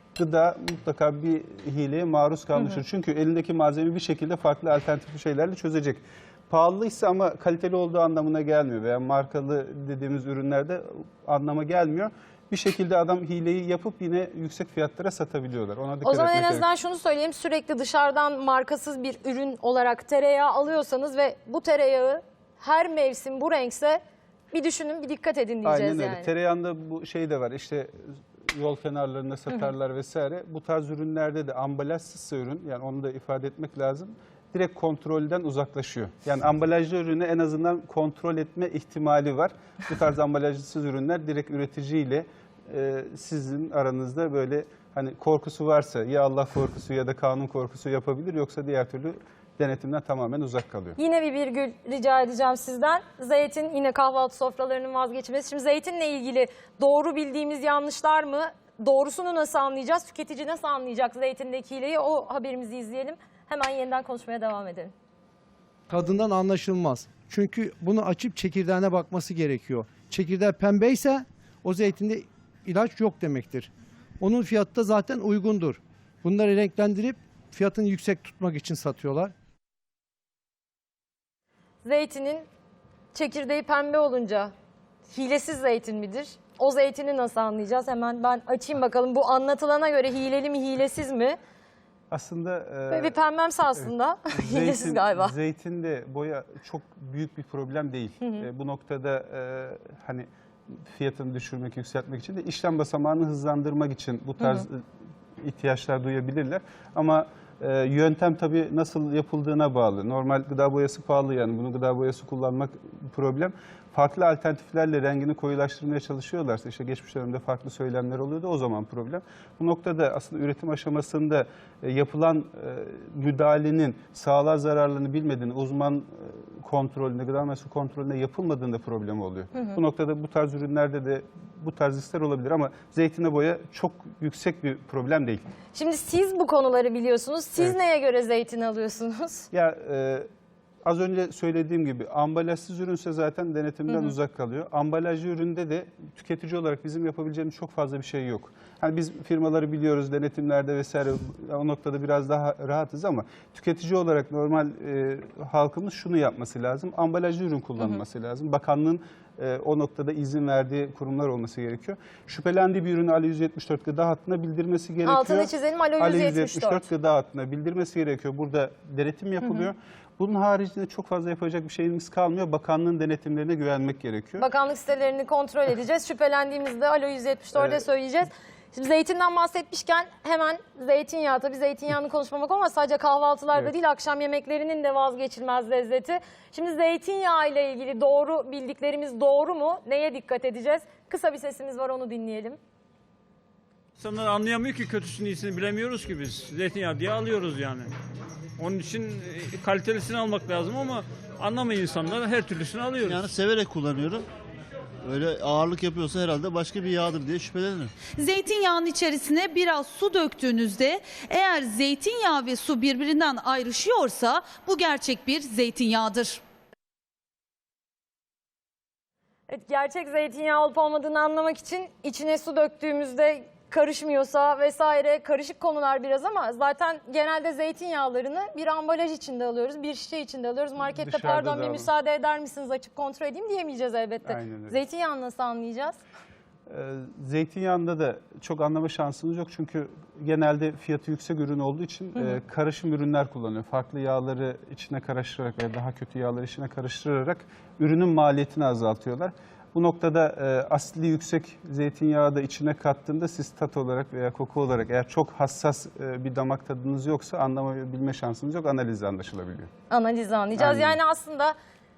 gıda mutlaka bir hileye maruz kalmıştır. Çünkü elindeki malzeme bir şekilde farklı alternatif şeylerle çözecek. Pahalıysa ama kaliteli olduğu anlamına gelmiyor veya markalı dediğimiz ürünlerde anlama gelmiyor. Bir şekilde adam hileyi yapıp yine yüksek fiyatlara satabiliyorlar. Ona dikkat O zaman en etmek azından şunu söyleyeyim. Sürekli dışarıdan markasız bir ürün olarak tereyağı alıyorsanız ve bu tereyağı her mevsim bu renkse bir düşünün, bir dikkat edin diyeceğiz Aynen öyle. yani. Tereyağında bu şey de var. İşte yol kenarlarında satarlar vesaire. Bu tarz ürünlerde de ambalajsızsa ürün yani onu da ifade etmek lazım. Direkt kontrolden uzaklaşıyor. Yani ambalajlı ürünü en azından kontrol etme ihtimali var. Bu tarz ambalajsız ürünler direkt üreticiyle e, sizin aranızda böyle hani korkusu varsa ya Allah korkusu ya da kanun korkusu yapabilir yoksa diğer türlü denetimden tamamen uzak kalıyor. Yine bir virgül rica edeceğim sizden. Zeytin yine kahvaltı sofralarının vazgeçilmezi. Şimdi zeytinle ilgili doğru bildiğimiz yanlışlar mı? Doğrusunu nasıl anlayacağız? Tüketici nasıl anlayacak zeytindeki hileyi? O haberimizi izleyelim. Hemen yeniden konuşmaya devam edelim. tadından anlaşılmaz. Çünkü bunu açıp çekirdeğine bakması gerekiyor. Çekirdeği pembeyse o zeytinde ilaç yok demektir. Onun fiyatı da zaten uygundur. Bunları renklendirip fiyatını yüksek tutmak için satıyorlar. Zeytinin çekirdeği pembe olunca hilesiz zeytin midir? O zeytini nasıl anlayacağız? Hemen ben açayım bakalım. Bu anlatılana göre hileli mi hilesiz mi? Aslında e, bir pembemsi aslında. hilesiz zeytin, galiba. Zeytinde boya çok büyük bir problem değil. E, bu noktada e, hani fiyatını düşürmek, yükseltmek için de işlem basamağını hızlandırmak için bu tarz e, ihtiyaçlar duyabilirler. Ama e, yöntem tabii nasıl yapıldığına bağlı. Normal gıda boyası pahalı yani bunu gıda boyası kullanmak problem. Farklı alternatiflerle rengini koyulaştırmaya çalışıyorlarsa işte geçmiş dönemde farklı söylemler oluyordu o zaman problem. Bu noktada aslında üretim aşamasında e, yapılan e, müdahalenin sağlığa zararlarını bilmediğini uzman e, kontrolünde, gıda mühendisliği kontrolünde yapılmadığında problem oluyor. Bu noktada bu tarz ürünlerde de bu tarz riskler olabilir ama zeytine boya çok yüksek bir problem değil. Şimdi siz bu konuları biliyorsunuz. Siz Evet. neye göre zeytin alıyorsunuz? Ya e, az önce söylediğim gibi ambalajsız ürünse zaten denetimden uzak kalıyor. Ambalajlı üründe de tüketici olarak bizim yapabileceğimiz çok fazla bir şey yok. Hani biz firmaları biliyoruz denetimlerde vesaire o noktada biraz daha rahatız ama tüketici olarak normal e, halkımız şunu yapması lazım. Ambalajlı ürün kullanması lazım. Bakanlığın e, o noktada izin verdiği kurumlar olması gerekiyor. Şüphelendiği bir ürünü Ali 174 gıda hattına bildirmesi gerekiyor. Altını çizelim Ali 174. 174 gıda hattına bildirmesi gerekiyor. Burada denetim yapılıyor. Bunun haricinde çok fazla yapacak bir şeyimiz kalmıyor. Bakanlığın denetimlerine güvenmek gerekiyor. Bakanlık sitelerini kontrol edeceğiz. Şüphelendiğimizde Alo 174'e Evet. söyleyeceğiz. Şimdi zeytinden bahsetmişken hemen zeytinyağı tabii zeytinyağını konuşmamak ama sadece kahvaltılarda Evet. değil akşam yemeklerinin de vazgeçilmez lezzeti. Şimdi zeytinyağı ile ilgili doğru bildiklerimiz doğru mu? Neye dikkat edeceğiz? Kısa bir sesimiz var onu dinleyelim. İnsanlar anlayamıyor ki kötüsünü iyisini bilemiyoruz ki biz. Zeytinyağı diye alıyoruz yani. Onun için e, kalitelisini almak lazım ama anlamayan insanlar her türlüsünü alıyoruz. Yani severek kullanıyorum. Öyle ağırlık yapıyorsa herhalde başka bir yağdır diye şüphelenirim. Zeytinyağının içerisine biraz su döktüğünüzde eğer zeytinyağı ve su birbirinden ayrışıyorsa bu gerçek bir zeytinyağıdır. Evet, gerçek zeytinyağı olup olmadığını anlamak için içine su döktüğümüzde karışmıyorsa vesaire karışık konular biraz ama zaten genelde zeytinyağlarını bir ambalaj içinde alıyoruz, bir şişe içinde alıyoruz. Markette Dışarıda pardon bir alın. müsaade eder misiniz açıp kontrol edeyim diyemeyeceğiz elbette. Aynen öyle. Zeytinyağını nasıl anlayacağız? Ee, Zeytinyağında da çok anlama şansınız yok çünkü genelde fiyatı yüksek ürün olduğu için e, karışım ürünler kullanıyor. Farklı yağları içine karıştırarak veya daha kötü yağları içine karıştırarak ürünün maliyetini azaltıyorlar. Bu noktada e, asitli yüksek zeytinyağı da içine kattığında siz tat olarak veya koku olarak eğer çok hassas e, bir damak tadınız yoksa anlamayabilme şansınız yok. Analizle anlaşılabiliyor. Analizle anlayacağız. Aynen. Yani aslında